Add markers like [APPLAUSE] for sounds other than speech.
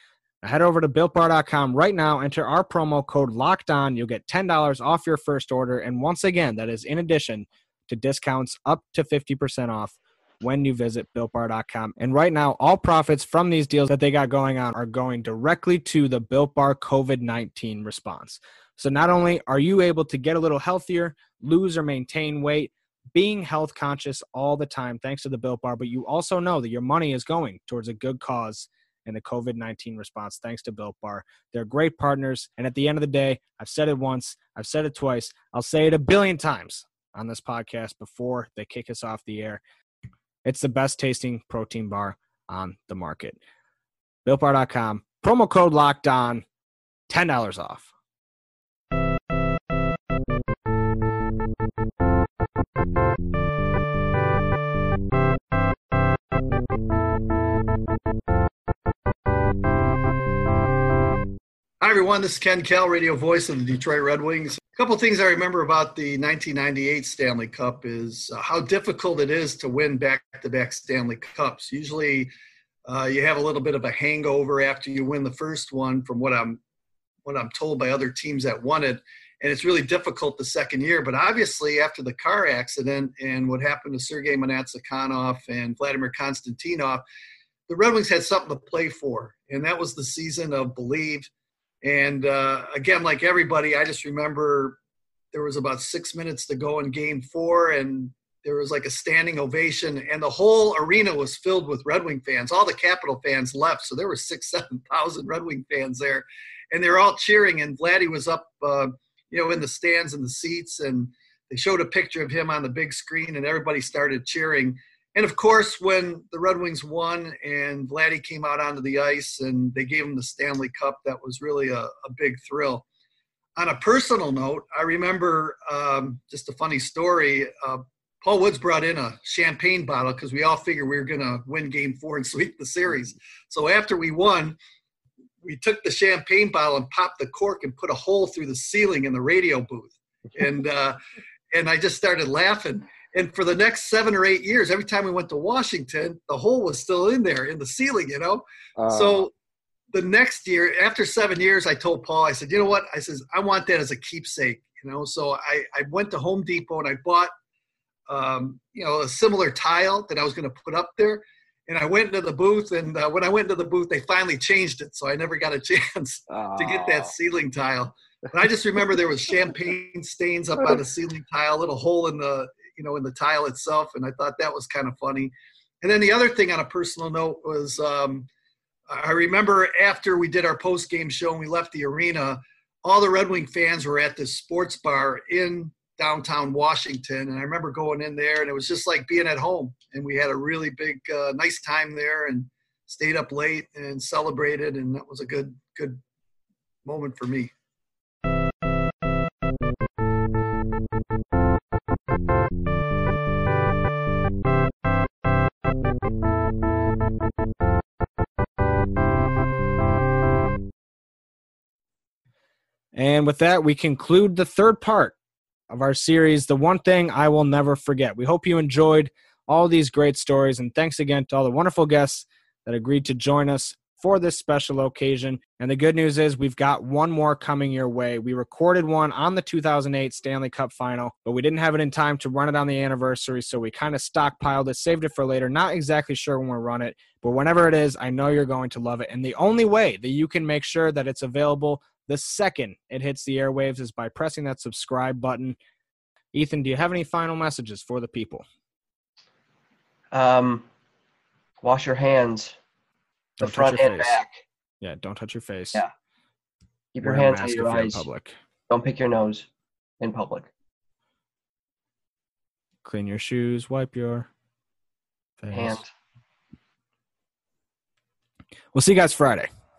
Now head over to builtbar.com right now, enter our promo code locked on. You'll get $10 off your first order. And once again, that is in addition to discounts up to 50% off when you visit builtbar.com. And right now, all profits from these deals that they got going on are going directly to the Built Bar COVID 19 response. So not only are you able to get a little healthier, lose or maintain weight, being health conscious all the time thanks to the Built Bar, but you also know that your money is going towards a good cause in the COVID 19 response thanks to Built Bar. They're great partners. And at the end of the day, I've said it once, I've said it twice, I'll say it a billion times on this podcast before they kick us off the air. It's the best tasting protein bar on the market. BuiltBar.com, promo code locked on, $10 off. Hi, everyone. This is Ken Kal, radio voice of the Detroit Red Wings. Couple things I remember about the 1998 Stanley Cup is uh, how difficult it is to win back to back Stanley Cups. Usually, uh, you have a little bit of a hangover after you win the first one, from what I'm what I'm told by other teams that won it. and it's really difficult the second year. But obviously, after the car accident and what happened to Sergei Mnatsakanov and Vladimir Konstantinov, the Red Wings had something to play for, and that was the season of Believe. And uh, again, like everybody, I just remember there was about six minutes to go in Game Four, and there was like a standing ovation, and the whole arena was filled with Red Wing fans. All the Capital fans left, so there were six, [LAUGHS] seven thousand Red Wing fans there, and they were all cheering. And Vladdy was up, uh, you know, in the stands and the seats, and they showed a picture of him on the big screen, and everybody started cheering. And of course, when the Red Wings won and Vladdy came out onto the ice and they gave him the Stanley Cup, that was really a, a big thrill. On a personal note, I remember um, just a funny story. Uh, Paul Woods brought in a champagne bottle because we all figured we were going to win game four and [LAUGHS] sweep the series. So after we won, we took the champagne bottle and popped the cork and put a hole through the ceiling in the radio booth. And, uh, and I just started laughing and for the next seven or eight years, every time we went to Washington, the hole was still in there in the ceiling, you know. Uh, so the next year, after seven years, I told Paul, I said, you know what? I says I want that as a keepsake, you know. So I, I went to Home Depot and I bought, um, you know, a similar tile that I was going to put up there. And I went into the booth, and uh, when I went into the booth, they finally changed it, so I never got a [LAUGHS] chance uh, to get that ceiling tile. But I just remember there was champagne stains up on the [LAUGHS] ceiling tile, a little hole in the you know, in the tile itself. And I thought that was kind of funny. And then the other thing on a personal note was um, I remember after we did our post game show and we left the arena, all the Red Wing fans were at this sports bar in downtown Washington. And I remember going in there and it was just like being at home. And we had a really big, uh, nice time there and stayed up late and celebrated. And that was a good, good moment for me. And with that, we conclude the third part of our series, The One Thing I Will Never Forget. We hope you enjoyed all these great stories. And thanks again to all the wonderful guests that agreed to join us for this special occasion. And the good news is we've got one more coming your way. We recorded one on the 2008 Stanley Cup final, but we didn't have it in time to run it on the anniversary. So we kind of stockpiled it, saved it for later. Not exactly sure when we'll run it, but whenever it is, I know you're going to love it. And the only way that you can make sure that it's available the second it hits the airwaves is by pressing that subscribe button. Ethan, do you have any final messages for the people? Um, wash your hands the don't front and face. back. Yeah, don't touch your face. Yeah. Keep your hands on your eyes. public. Don't pick your nose in public. Clean your shoes. Wipe your face. Hand. We'll see you guys Friday.